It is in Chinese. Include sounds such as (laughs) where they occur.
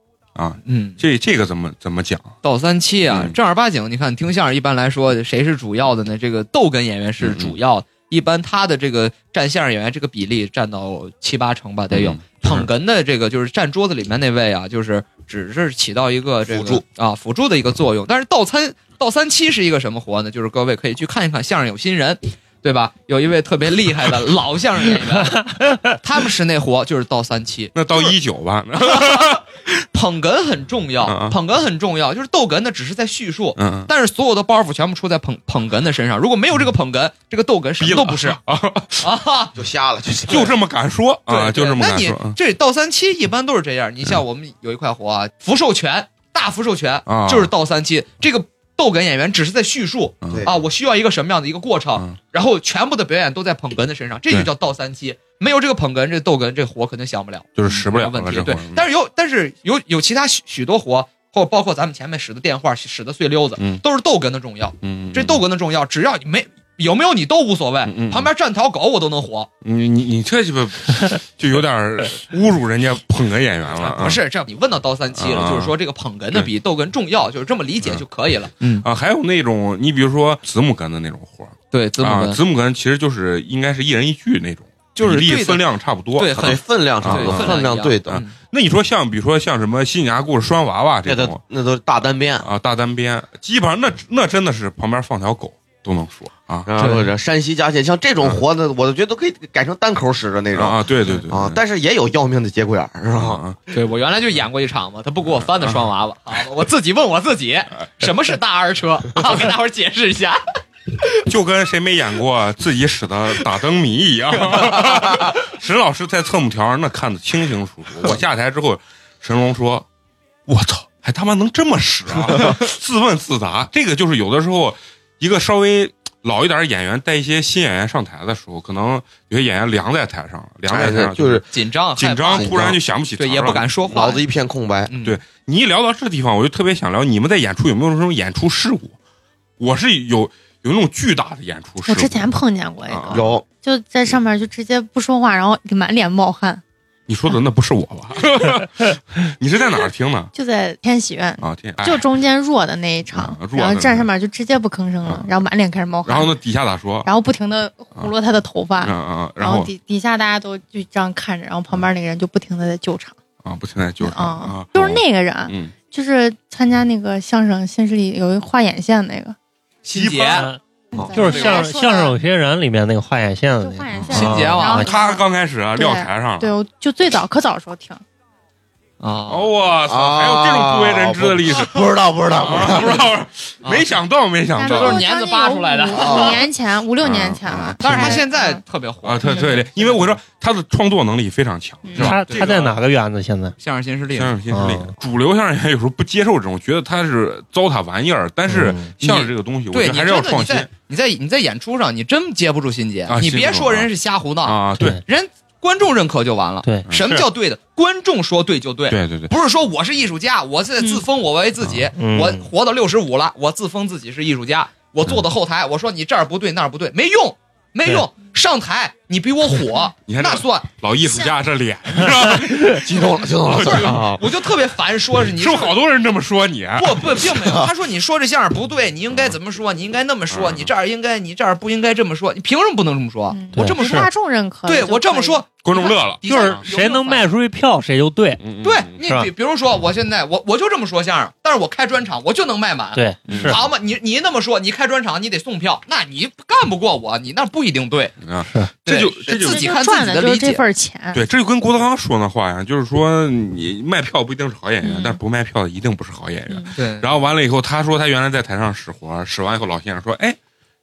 啊，嗯，这这个怎么怎么讲？倒三七啊嗯，正儿八经，你看听相声一般来说谁是主要的呢？这个逗哏演员是嗯主要的，一般他的这个占相声演员这个比例占到七八成吧，得有。嗯捧哏的这个就是站桌子里面那位啊，就是只是起到一个这个辅助啊辅助的一个作用。但是倒三倒三七是一个什么活呢？就是各位可以去看一看《相声有新人》，对吧？有一位特别 (laughs) 厉害的老相声演员，他们是那活就是倒三七。那到一九吧，那捧哏很重嗯要，嗯捧哏很重要，就是逗哏的只是在叙述。嗯，但是所有的包袱全部出在捧捧哏的身上，如果没有这个捧哏，这个逗哏什么都不是啊，啊。就瞎了，就瞎 (laughs) 了就这么敢说啊，对，就对这么那敢你说嗯这倒三七一般都是这样。你像我们有一块活啊，福寿全大福寿全啊就是倒三七，这个逗哏演员只是在叙述嗯对啊，我需要一个什么样的一个过程嗯，然后全部的表演都在捧哏的身上，这就对叫倒三七。没有这个捧哏，这逗哏这活肯定想不了，就是使不了没有问了题。这对活儿，但是有但是有有其他许许多活，或包括咱们前面使的电话、使的碎溜子嗯，都是逗哏的重要。嗯，这逗哏的重要，只要你没有没有你都无所谓嗯，嗯嗯旁边站条狗我都能活。你你你 (laughs) 这鸡巴就有点儿侮辱人家捧哏演员了啊，不是这样，你问到刀三七了，啊就是说这个捧哏的比逗哏重要，就是这么理解就可以了。啊，还有那种你比如说子母哏的那种活儿对，字啊，子母哏其实就是应该是一人一句那种，就是比例对的分量差不多。对对很分量差不多，对分量分量一样对等。嗯那你说像比如说像什么新娘故事拴娃娃这那种都那都是大单边，啊，大单边，基本上那那真的是旁边放条狗都能说啊然后这山西佳线，像这种活呢，我觉得都可以改成单口使的那种啊，对对对啊，但是也有要命的节骨眼儿，是吧？啊 (laughs) 对我原来就演过一场嘛，他不给我翻的 (laughs) 双娃娃啊，我自己问我自己什么是大二车，啊我跟大伙儿解释一下。就跟谁没演过自己使的打灯谜一 (laughs) 样。沈老师在侧幕条上那看得清清楚楚。我下台之后，神龙说：“我操，还他妈能这么使啊！” (laughs) 自问自答，这个就是有的时候一个稍微。老一点的演员带一些新演员上台的时候，可能有些演员凉在台上了，凉在台哎上就是紧 (laughs) 张，紧害张，怕突然就想不起词儿对了也不敢说话脑。子一片空白。嗯对你一聊到这地方，我就特别想聊你们在演出有没有这种演出事故？我是有有那种巨大的演出事故。我之前碰见过一啊个，有就在上面就直接不说话，然后满脸冒汗，你说的那不是我 (laughs) 吧？你是在哪儿听的就在天喜院，啊？天，哎就中间弱的那一场啊弱，的然后站上面就直接不吭声了啊，然后满脸开始冒汗然后，呢？底下咋说？然后不停的胡噜他的头嗯发，嗯，嗯然然后后底底下大家都就这样看着，然后旁边那个人就不停的在救场，啊，不存在就是他啊啊，，就是那个人，嗯，就是参加那个相声新势力有一画眼线那个，心一结，啊般嗯哦就是相对相声有些人里面那啊个画眼线的就那画眼个线，心结嘛然后他刚开始啊对撂台上了，对，我就最早可早的时候听，啊哦，我操，啊还有这种不为人知的历史，不知道，不知道，不知 (laughs) 道。不知道，没想嗯到，没想这到都是年子扒出来的五五年前五六年前啊了。嗯但是他现在特别火啊！特特别，因为我说他的创作能力非常强，嗯是吧？他这他在个哪个园子现在？相声新势力相声新势力嗯，主流相声演员有时候不接受这种，觉得他是糟蹋玩意儿。但是嗯相声这个东西，我觉对得你还真是要的创你新在你在你在演出上，你真接不住心结啊，你心别不住说啊人是瞎胡闹，啊！对人观众认可就完了。对，什么叫对的？观众说对就对，对对对，不是说我是艺术家，我现在自封我为自啊己，嗯我活到六十五了，我自封自己是艺术家，我坐到后台，我说你这儿不对那儿不对，没用，没用，上台你比我火， (laughs) 你看这那算，老艺术家这 (laughs) 脸，激动了，激动了，算了啊！我就特别烦，说是你哦是不是好多人这么说你？啊不不，并没有。他说你说这相声不对，你应该怎么说？你应该那么说，嗯你这儿应该，你这儿不应该这么说。你凭什么不能这么说？嗯我这么说大众认可，对我这么，说，观众乐了，底嗯就下是谁能卖出去票谁就对。嗯嗯有没有反嗯应？对是吧你比比如说，我现在我我就这么说相声，但是我开专场我就能卖满。对，嗯是好嘛，你你那么说，你开专场你得送票，那你干不过我，你那不一定对。你看是，嗯这就对这就自自己己看自赚己的的理就解是这份钱，对，这就跟郭德纲说那话呀，就是说你卖票不一定是好演员，嗯但是不卖票的一定不是好演员。嗯对然后完了以后，他说他原来在台上使活，使完以后，老先生说：“哎，